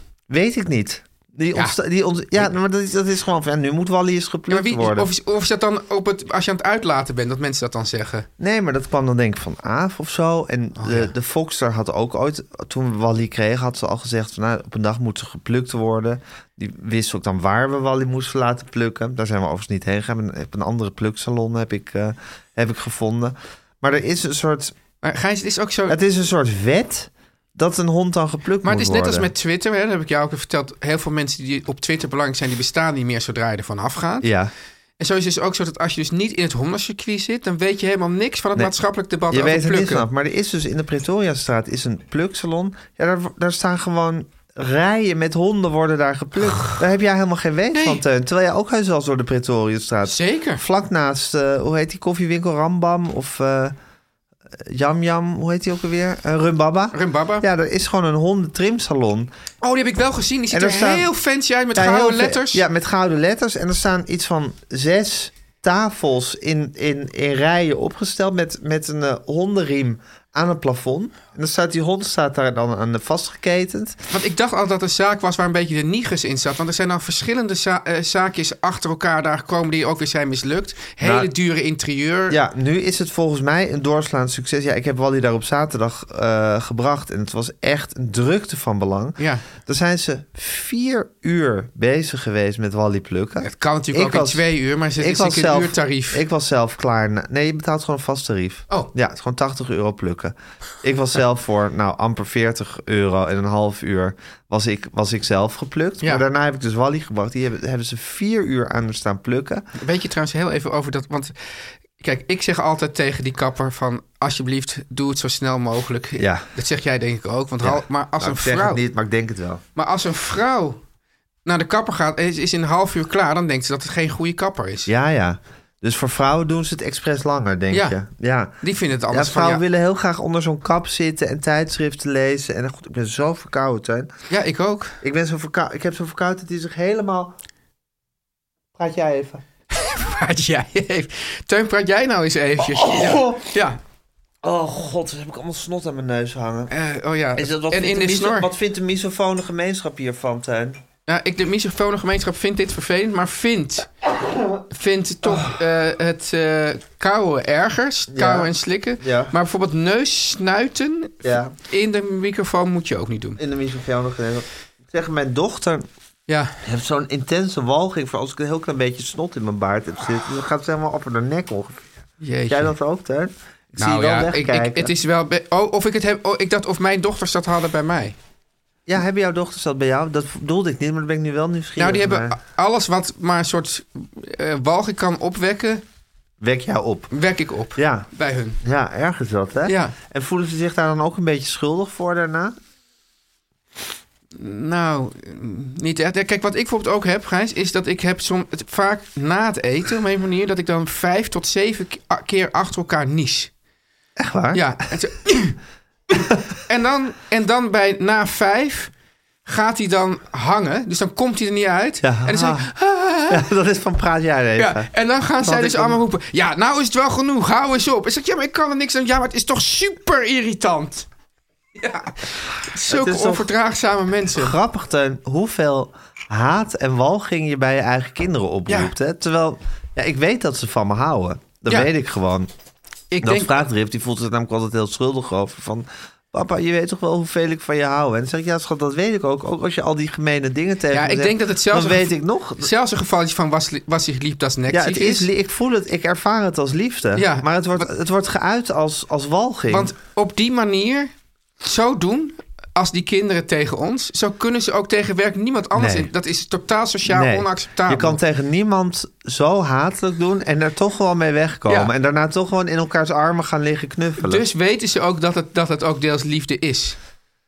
Weet ik niet. Die Ja. ontsta- die ont- ja maar dat is, dat is gewoon van ja, nu moet Wally eens Ja, geplukt maar wie, worden. of, is- of is dat dan op het, als je aan het uitlaten bent, dat mensen dat dan zeggen? Nee, maar dat kwam dan denk ik van Aaf of zo. En Oh, de, de Foxter had ook ooit, toen we Wally kregen, had ze al gezegd... Van, nou, op een dag moet ze geplukt worden. Die wist ook dan waar we Wally moesten laten plukken. Daar zijn we overigens niet heen gegaan. Ik heb een andere pluksalon heb ik, eh, heb ik gevonden. Maar er is een soort, Maar Gijs, het is ook zo... het is een soort wet dat een hond dan geplukt Maar het moet is net als worden. met Twitter, hè, dat heb ik jou ook al verteld. Heel veel mensen die op Twitter belangrijk zijn, die bestaan niet meer zodra je ervan afgaat. Ja, En zo is het dus ook zo dat als je dus niet in het hondencircuit zit, dan weet je helemaal niks van het Nee. maatschappelijk debat je over weet er plukken. niet vanaf. Maar er is dus in de Pretoriastraat is een pluksalon. Ja, daar, daar staan gewoon rijen met honden worden daar geplukt. Daar heb jij helemaal geen weet Nee. van, Teun. Terwijl jij ook heus wel eens door de Pretoriastraat... Zeker. Vlak naast, eh, hoe heet die koffiewinkel? Rambam of eh Yam Yam, hoe heet die ook alweer? Eh, Rumbaba. Rumbaba. Ja, er is gewoon een hondentrimsalon. Oh, die heb ik wel gezien. Die ziet En er er staan- heel fancy uit met Ja, heel gouden ve- letters. Ja, met gouden letters. En er staan iets van zes tafels in, in, in rijen opgesteld met, met een eh, hondenriem aan het plafond. En dan staat die hond staat daar dan aan eh, vastgeketend. Want ik dacht al dat het een zaak was waar een beetje de niggers in zat. Want er zijn dan verschillende za- eh, zaakjes achter elkaar daar gekomen die ook weer zijn mislukt. Hele Nou, dure interieur. Ja, nu is het volgens mij een doorslaand succes. Ja, ik heb Wally daar op zaterdag eh, gebracht. En het was echt een drukte van belang. Ja. Daar zijn ze vier uur bezig geweest met Wally plukken. Het kan natuurlijk Ik ook was- in twee uur, maar het is ik was natuurlijk een zelf, uurtarief. Ik was zelf klaar. na- Nee, je betaalt gewoon een vast tarief. Oh. Ja, het is gewoon 80 euro plukken. Ik was zelf voor, nou, amper 40 euro en een half uur was ik, was ik zelf geplukt. Ja. Maar daarna heb ik dus Wally gebracht. Die hebben, hebben ze vier uur aan er staan plukken. Weet je trouwens heel even over dat... Want kijk, ik zeg altijd tegen die kapper van... alsjeblieft, doe het zo snel mogelijk. Ja. Dat zeg jij denk ik ook. Want hal- maar als Nou, een ik zeg vrouw... het niet, maar ik denk het wel. Maar als een vrouw naar de kapper gaat en is, is in een half uur klaar... dan denkt ze dat het geen goede kapper is. Ja, ja. Dus voor vrouwen doen ze het expres langer, denk Ja. je. Ja. Die vinden het Ja, anders vrouwen van... Ja, willen heel graag onder zo'n kap zitten en tijdschriften lezen. En goed, ik ben zo verkouden, Teun. ja, ik ook. Ik, ben zo verkou- ik heb zo'n verkoudheid die zich helemaal... Praat jij even. Praat jij even. Teun, praat jij nou eens eventjes. Ja. ja. Oh god, dus heb ik allemaal snot aan mijn neus hangen. Eh, oh ja. Is dat wat, en vindt de in de miso- snor. wat vindt de misofone gemeenschap hiervan, Teun? Nou, ik, de misofone gemeenschap vindt dit vervelend, maar vindt, vindt Oh. toch eh, het eh kauwen erger, kauwen en slikken. Ja. Maar bijvoorbeeld neus snuiten Ja. in de microfoon moet je ook niet doen. In de misofone gemeenschap. Ik zeg, mijn dochter Ja, heeft zo'n intense walging voor als ik een heel klein beetje snot in mijn baard heb zitten. Dan gaat ze helemaal op haar nek ongeveer. jeetje. Heb jij dat ook, Teun? Ik zie nou je wel ja, ik, wegkijken. ik- het is wel... be- Oh, of ik het heb... Oh, ik dacht of mijn dochters dat hadden bij mij. Ja, hebben jouw dochters dat bij jou? Dat bedoelde ik niet, maar dat ben ik nu wel nieuwsgierig nou, die hebben naar. a- alles wat maar een soort eh walging kan opwekken, Wek jou op. wek ik op. Ja, Bij hun. ja, ergens dat, hè? Ja. En voelen ze zich daar dan ook een beetje schuldig voor daarna? Nou, mm, niet echt. Ja, Kijk, wat ik bijvoorbeeld ook heb, Gijs, is dat ik heb som, het, vaak na het eten, op een manier, dat ik dan vijf tot zeven ke- a- keer achter elkaar nies. Echt waar? Ja. En, zo- en, dan, en dan bij na vijf gaat hij dan hangen, dus dan komt hij er niet uit. Ja. En dan zeg ik, "Ah." Ja, dat is van praat jij even. Ja, en dan gaan zij ik dus dan- allemaal roepen... Ja, nou is het wel genoeg, hou eens op. Ik zeg, ja, maar ik kan er niks aan. Ja, maar het is toch super irritant. Ja, zulke is toch- onverdraagzame mensen. Grappig, Teun, hoeveel haat en walging je bij je eigen kinderen oproept, hè? Terwijl, ja, ik weet dat ze van me houden. Dat Ja. weet ik gewoon. Ik dat denk, vraagt Rip, die voelt zich namelijk altijd heel schuldig over. Van, papa, je weet toch wel hoeveel ik van je hou? En dan zeg ik, ja schat, dat weet ik ook. Ook als je al die gemene dingen tegen Ja, me ik zegt, denk dat het zelfs Dan een- weet ik nog... zelfs een gevalletje van was, was zich liep, dat is Ja, het is, is li- ik voel het, ik ervaar het als liefde. Ja, maar het wordt, het wordt geuit als, als walging. Want op die manier, zo doen, als die kinderen tegen ons, zo kunnen ze ook tegen werk niemand anders Nee. in. Dat is totaal sociaal Nee. onacceptabel. Je kan tegen niemand zo hatelijk doen en er toch wel mee wegkomen. Ja. En daarna toch gewoon in elkaars armen gaan liggen knuffelen. dus weten ze ook dat het, dat het ook deels liefde is.